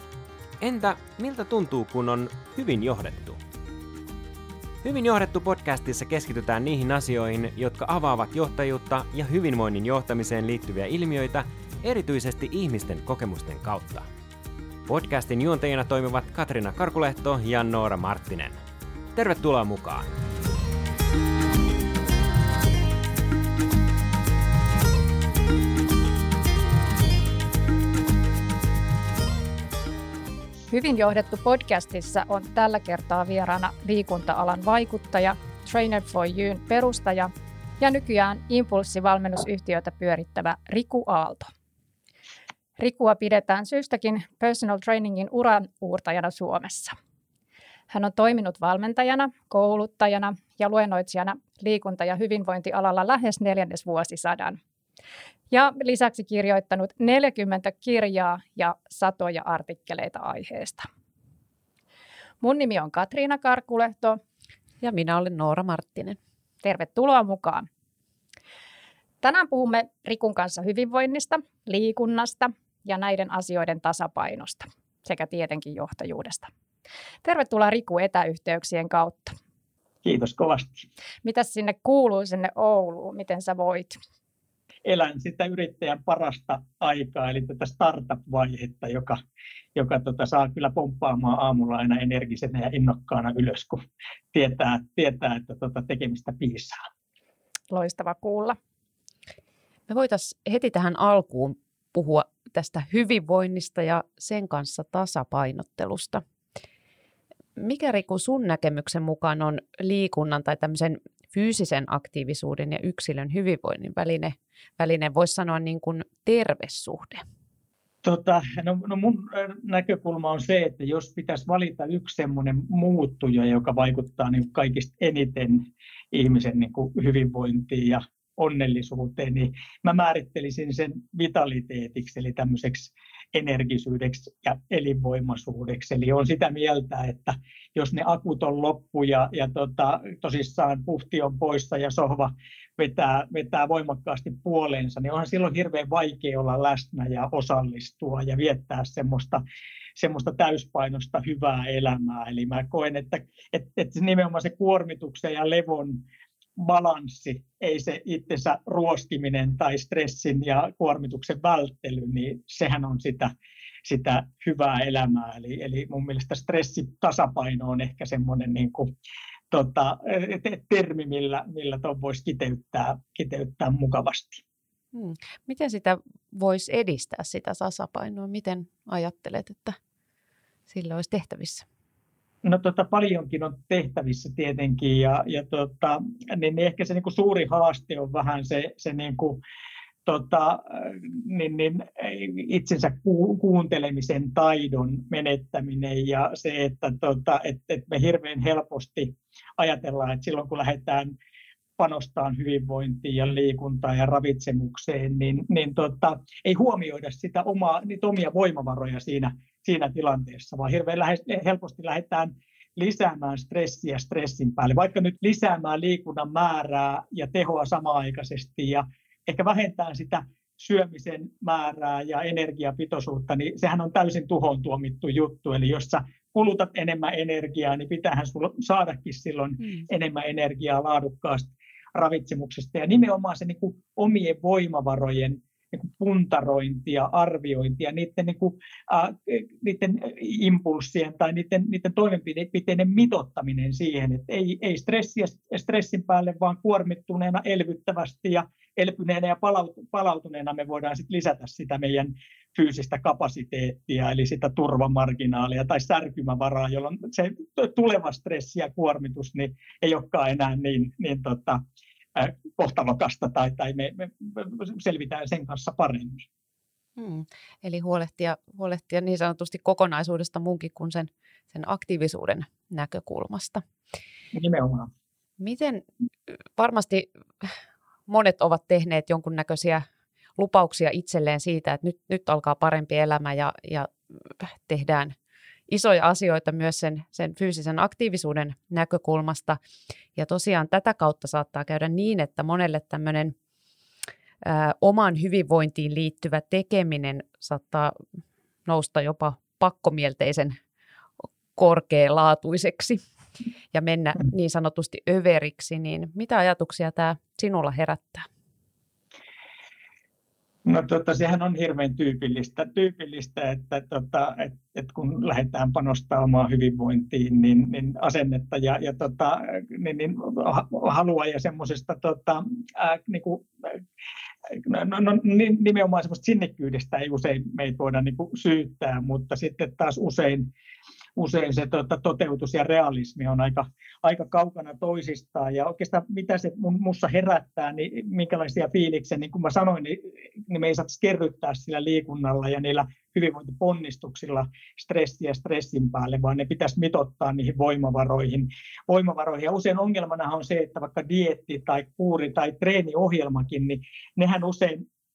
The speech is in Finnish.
Entä miltä tuntuu, kun on hyvin johdettu? Hyvin johdettu podcastissa keskitytään niihin asioihin, jotka avaavat johtajuutta ja hyvinvoinnin johtamiseen liittyviä ilmiöitä erityisesti ihmisten kokemusten kautta. Podcastin juontajina toimivat Katrina Karkulehto ja Noora Marttinen. Tervetuloa mukaan! Hyvin johdettu podcastissa on tällä kertaa vieraana liikunta-alan vaikuttaja, Trainer for You'n perustaja ja nykyään Impulssi-valmennusyhtiötä pyörittävä Riku Aalto. Rikua pidetään syystäkin personal trainingin uran uurtajana Suomessa. Hän on toiminut valmentajana, kouluttajana ja luennoitsijana liikunta- ja hyvinvointialalla lähes neljännesvuosisadan ja lisäksi kirjoittanut 40 kirjaa ja satoja artikkeleita aiheesta. Mun nimi on Katriina Karkulehto. Ja minä olen Noora Marttinen. Tervetuloa mukaan. Tänään puhumme Rikun kanssa hyvinvoinnista, liikunnasta ja näiden asioiden tasapainosta sekä tietenkin johtajuudesta. Tervetuloa Riku etäyhteyksien kautta. Kiitos kovasti. Mitä sinne kuuluu sinne Ouluun? Miten sä voit? Elän sitä yrittäjän parasta aikaa, eli tätä startup-vaihetta, joka, joka tota, saa kyllä pomppaamaan aamulla aina energisenä ja innokkaana ylös, kun tietää, tietää että tota, tekemistä piisaa. Loistava kuulla. Me voitaisiin heti tähän alkuun puhua tästä hyvinvoinnista ja sen kanssa tasapainottelusta. Mikä Riku sun näkemyksen mukaan on liikunnan tai tämmöisen fyysisen aktiivisuuden ja yksilön hyvinvoinnin väline, väline voisi sanoa niin kuin tervesuhde? Tota, no, no mun näkökulma on se, että jos pitäisi valita yksi semmoinen muuttuja, joka vaikuttaa niin kaikista eniten ihmisen niin kuin hyvinvointiin ja onnellisuuteen, niin mä määrittelisin sen vitaliteetiksi, eli tämmöiseksi energisyydeksi ja elinvoimaisuudeksi. Eli on sitä mieltä, että jos ne akut on loppu ja, ja tota, tosissaan puhti on poissa ja sohva vetää, vetää voimakkaasti puoleensa, niin onhan silloin hirveän vaikea olla läsnä ja osallistua ja viettää semmoista, semmoista täyspainosta hyvää elämää. Eli mä koen, että, että, että nimenomaan se kuormituksen ja levon balanssi, ei se itsensä ruoskiminen tai stressin ja kuormituksen välttely, niin sehän on sitä, sitä hyvää elämää. Eli, eli mun mielestä stressitasapaino on ehkä semmoinen niin kuin, tota, termi, millä, millä tuon voisi kiteyttää, kiteyttää mukavasti. Hmm. Miten sitä voisi edistää, sitä tasapainoa? Miten ajattelet, että sillä olisi tehtävissä? No tota, paljonkin on tehtävissä tietenkin ja, ja tota, niin ehkä se niin kuin suuri haaste on vähän se, se niin kuin, tota, niin, niin, itsensä ku, kuuntelemisen taidon menettäminen ja se, että tota, et, et me hirveän helposti ajatellaan, että silloin kun lähdetään panostaan hyvinvointiin ja liikuntaan ja ravitsemukseen, niin, niin tota, ei huomioida sitä omaa, niitä omia voimavaroja siinä, siinä tilanteessa, vaan hirveän lähe, helposti lähdetään lisäämään stressiä stressin päälle, vaikka nyt lisäämään liikunnan määrää ja tehoa samaaikaisesti ja ehkä vähentää sitä syömisen määrää ja energiapitoisuutta, niin sehän on täysin tuhon tuomittu juttu. Eli jos sä kulutat enemmän energiaa, niin pitäähän sulla saadakin silloin mm. enemmän energiaa laadukkaasta ravitsemuksesta. Ja nimenomaan se niin kuin omien voimavarojen niin kuin puntarointia, arviointia, niiden, niin kuin, äh, niiden impulssien tai niiden, niiden toimenpiteiden mitottaminen siihen, että ei, ei stressiä stressin päälle, vaan kuormittuneena elvyttävästi ja elpyneenä ja palautuneena me voidaan sit lisätä sitä meidän fyysistä kapasiteettia, eli sitä turvamarginaalia tai särkymävaraa, jolloin se tuleva stressi ja kuormitus niin ei olekaan enää niin, niin tota, kohtalokasta tai, tai me, me, me selvitään sen kanssa paremmin. Hmm. Eli huolehtia, huolehtia niin sanotusti kokonaisuudesta munkin kuin sen, sen aktiivisuuden näkökulmasta. Nimenomaan. Miten varmasti monet ovat tehneet jonkunnäköisiä lupauksia itselleen siitä, että nyt, nyt alkaa parempi elämä ja, ja tehdään isoja asioita myös sen, sen fyysisen aktiivisuuden näkökulmasta. Ja tosiaan tätä kautta saattaa käydä niin, että monelle tämmöinen oman hyvinvointiin liittyvä tekeminen saattaa nousta jopa pakkomielteisen korkealaatuiseksi ja mennä mm. niin sanotusti överiksi, niin mitä ajatuksia tämä sinulla herättää? No tota, sehän on hirveän tyypillistä, tyypillistä että tota, et, et kun lähdetään panostamaan omaan hyvinvointiin, niin, niin asennetta ja, ja tota, niin, niin halua ja semmoisesta tota, niin no, no, no, nimenomaan semmoista sinnikkyydestä ei usein meitä voida niin syyttää, mutta sitten taas usein usein se tota, toteutus ja realismi on aika, aika kaukana toisistaan. Ja oikeastaan mitä se minussa herättää, niin minkälaisia fiiliksiä, niin kuin mä sanoin, niin, niin me ei saa kerryttää sillä liikunnalla ja niillä hyvinvointiponnistuksilla stressiä stressin päälle, vaan ne pitäisi mitottaa niihin voimavaroihin. voimavaroihin. Ja usein ongelmana on se, että vaikka dietti tai kuuri tai treeniohjelmakin, niin nehän usein,